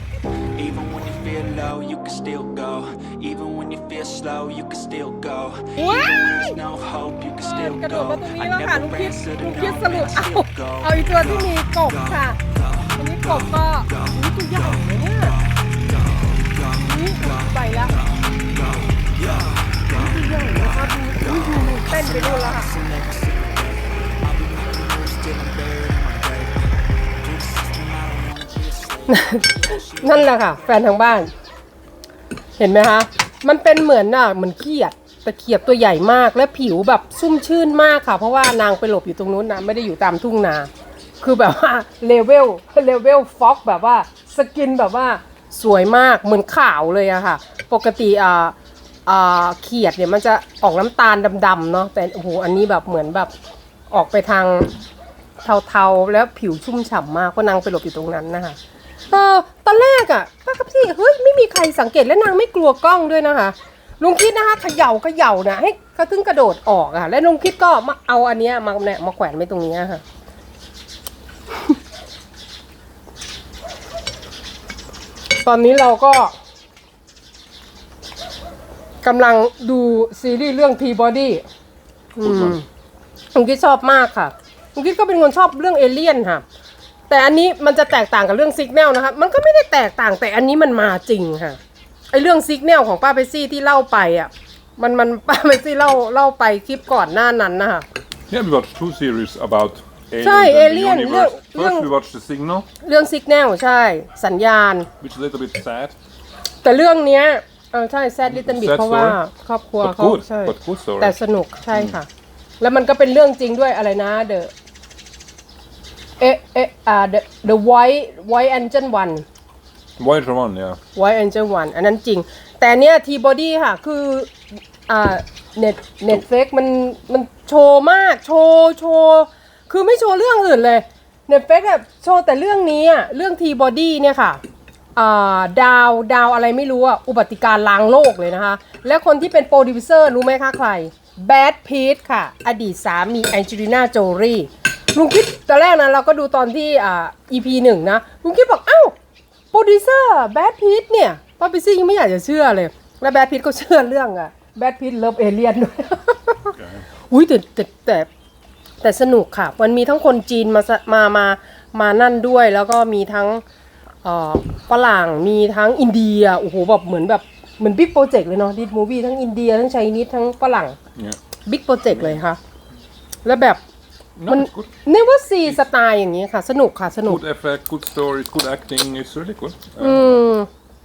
Even when you feel low, you can still go. Even when you feel slow, you can still go. What? Even when there's no hope, you can เออ still กระโดด go. มาตรงนี้ I แล้วค่ะ never ลุงคิด answer to ลุง no, คิดสรุป and I เอา still go. เอาอีกตัวที่มีกบค่ะอันนี้ กบก็อุ๊ยตัวใหญ่เลยเนี่ยนี่ไปแล้วนี่ตัวใหญ่นะคะดูดูเต้นไปดูแล้วค่ะนั่นแหละค่ะ แฟนทางบ้าน เห็นไหมคะ มันเป็นเหมือนน่ะเหมือนเขียดแต่เขียดตัวใหญ่มากและผิวแบบชุ่มชื่นมากค่ะ เพราะว่านางไปหลบอยู่ตรงนู้นนะไม่ได้อยู่ตามทุ่งนา คือแบบว่าเลเวลเลเวลฟ็อกแบบว่าสกินแบบว่าสวยมากเหมือนขาวเลยอะค่ะ ปกติอ่าอ่าเขียดเนี่ยมันจะออกน้ำตาลดำๆเนาะแต่โอ้โหอันนี้แบบเหมือนแบบออกไปทางเทาๆ แล้วผิวชุ่มฉ่ำมากเพราะนางไปหลบอยู่ตรงนั้นนะคะเออตอนแรกอะป้ากับพี่เฮ้ยไม่มีใครสังเกตและนางไม่กลัวกล้องด้วยนะคะลุงคิดนะคะเขย่าเขย่านะให้เขาถึงกระโดดออกอะและลุงคิดก็มาเอาอันเนี้ยมาเนี่ยมาแขวนไว้ตรงนี้ค่ะ ตอนนี้เราก็กำลังดูซีรีส์เรื่อง P-Body อืมลุงคิดชอบมากค่ะลุงคิดก็เป็นคนชอบเรื่องเอเลี่ยนค่ะ แต่อันนี้มันจะแตกต่างกับเรื่องซิกแนลนะคะ มันก็ไม่ได้แตกต่างแต่อันนี้มันมาจริงค่ะไอเรื่องซิกแนลของป้าเปซี่ที่เล่าไปอะ มันมันป้าเปซี่เล่าเล่าไปคลิปก่อนหน้านั้นนะคะ Yeah, we watched two series about aliens ใช่ and the alien, universe. เรื่อง First, we watched the signal, เรื่องซิกแนลใช่ สัญญาณ which is a little bit sad, แต่เรื่องเนี้ยเออใช่แซดลิตเติ้ลบิ Sad เพราะว่า story ครอบครัว but เขา good, ใช่ but good story. แต่สนุกใช่ค่ะ แล้วมันก็เป็นเรื่องจริงด้วยอะไรนะ The เอะเอะอ่า The The White White Angel One Voyager One, yeah. White Angel One อันนั้นจริง แต่เนี้ยทีบอดี้ค่ะ คืออ่าเน็ตเน็ตเฟกมันมันโชว์มาก โชว์ โชว์ คือไม่โชว์เรื่องอื่นเลยเน็ตเฟกแบบโชว์แต่เรื่องนี้อะเรื่องทีบอดี้เนี่ยค่ะดาวดาวอะไรไม่รู้อะอุบัติการ์ล้างโลกเลยนะคะ และคนที่เป็นโปรดิวเซอร์รู้ไหมคะใครแบดพีทค่ะ อดีตสามีแองเจลิน่าโจลี่ลุงคิดตอนแรกนะเราก็ดูตอนที่อ่า EP หนึ่งนะลุงคิดบอกเอ้าโปรดิวเซอร์แบดพีทเนี่ยป้าปิซี่ยังไม่อยากจะเชื่อเลย แล้วแบดพีทก็เชื่อเรื่องอะแบดพีทเลิฟเอเลียนด้วย อุ้ยแต่แต่แต่ แต่สนุกค่ะ มันมีทั้งคนจีนมาสมามามานั่นด้วย แล้วก็มีทั้งเอ่อฝรั่งมีทั้งอินเดียโอ้โหแบบเหมือนแบบเหมือนบิ๊กโปรเจกต์เลยเนาะดิสมูวี่ทั้งอินเดียทั้งไชนีสทั้งฝรั่ง Yeah. บิ๊กโปรเจกต์เลยค่ะ แล้วแบบ No, มัน it's good. เนว่าซีสไตล์อย่างนี้ค่ะ สนุกค่ะ สนุก Good effect, good stories, good acting. It's really good. Uh, อืม